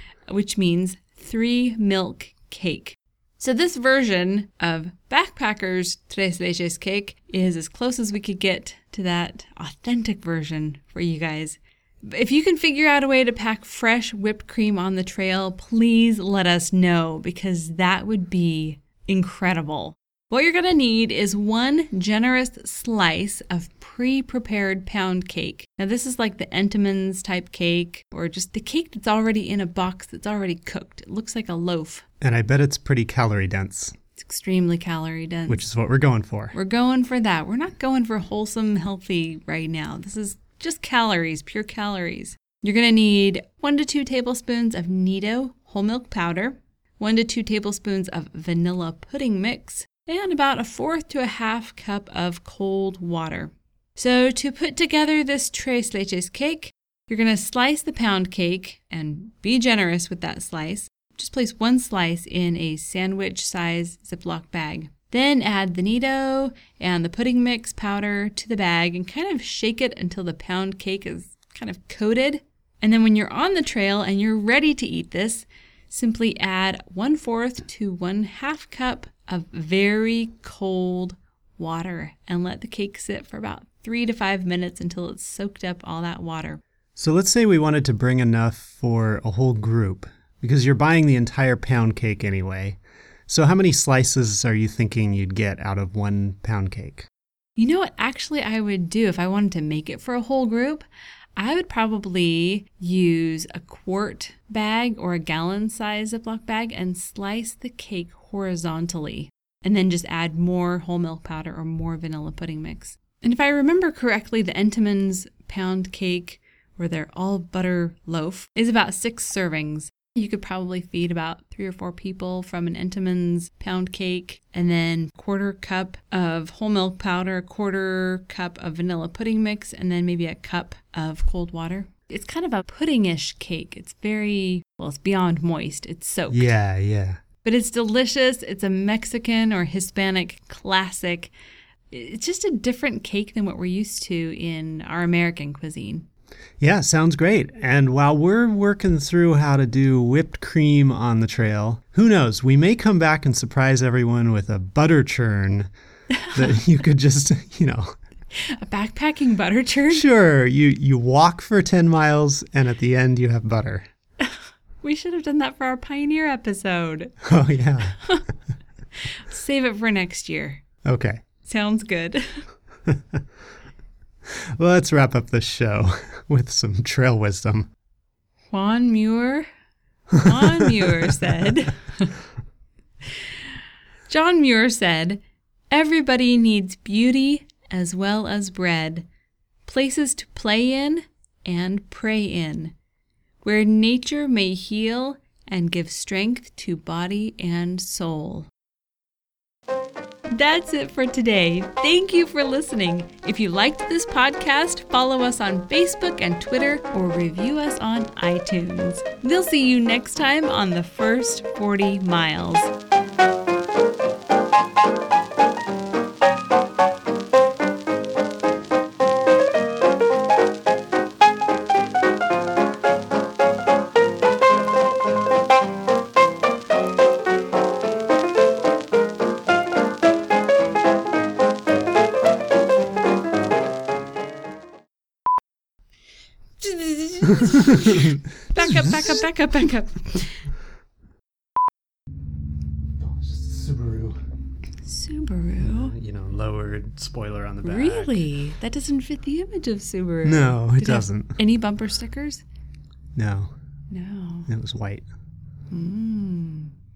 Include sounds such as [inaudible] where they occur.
which means three milk cake. So this version of Backpackers Tres Leches cake is as close as we could get to that authentic version for you guys. If you can figure out a way to pack fresh whipped cream on the trail, please let us know because that would be incredible. What you're going to need is one generous slice of pre prepared pound cake. Now, this is like the Entenmann's type cake or just the cake that's already in a box that's already cooked. It looks like a loaf. And I bet it's pretty calorie dense. It's extremely calorie dense. Which is what we're going for. We're going for that. We're not going for wholesome, healthy right now. This is just calories, pure calories. You're going to need one to two tablespoons of Nido whole milk powder, one to two tablespoons of vanilla pudding mix, and about a fourth to a half cup of cold water. So, to put together this tres leches cake, you're going to slice the pound cake and be generous with that slice. Just place one slice in a sandwich size Ziploc bag. Then add the Nido and the pudding mix powder to the bag and kind of shake it until the pound cake is kind of coated. And then when you're on the trail and you're ready to eat this, simply add one fourth to one half cup of very cold water and let the cake sit for about three to five minutes until it's soaked up all that water. So let's say we wanted to bring enough for a whole group because you're buying the entire pound cake anyway. So, how many slices are you thinking you'd get out of one pound cake? You know what, actually, I would do if I wanted to make it for a whole group? I would probably use a quart bag or a gallon size Ziploc bag and slice the cake horizontally and then just add more whole milk powder or more vanilla pudding mix. And if I remember correctly, the Entenmann's pound cake or their all butter loaf is about six servings. You could probably feed about three or four people from an Entenmann's pound cake, and then quarter cup of whole milk powder, a quarter cup of vanilla pudding mix, and then maybe a cup of cold water. It's kind of a puddingish cake. It's very well, it's beyond moist. It's soaked. Yeah, yeah. But it's delicious. It's a Mexican or Hispanic classic. It's just a different cake than what we're used to in our American cuisine. Yeah, sounds great. And while we're working through how to do whipped cream on the trail, who knows? We may come back and surprise everyone with a butter churn [laughs] that you could just, you know, a backpacking butter churn? Sure. You you walk for 10 miles and at the end you have butter. [laughs] we should have done that for our pioneer episode. [laughs] Oh yeah. Save it for next year. Okay. Sounds good. Let's wrap up the show [laughs] with some trail wisdom. Juan Muir. Juan Muir [laughs] said. John Muir said, Everybody needs beauty as well as bread, places to play in and pray in, where nature may heal and give strength to body and soul. That's it for today. Thank you for listening. If you liked this podcast, follow us on Facebook and Twitter or review us on iTunes. We'll see you next time on the first 40 miles. [laughs] back up, back up, back up, back up. Subaru. Subaru. You know, lowered spoiler on the back. Really? That doesn't fit the image of Subaru. No, it Did doesn't. Any bumper stickers? No, No. it was white. Mm.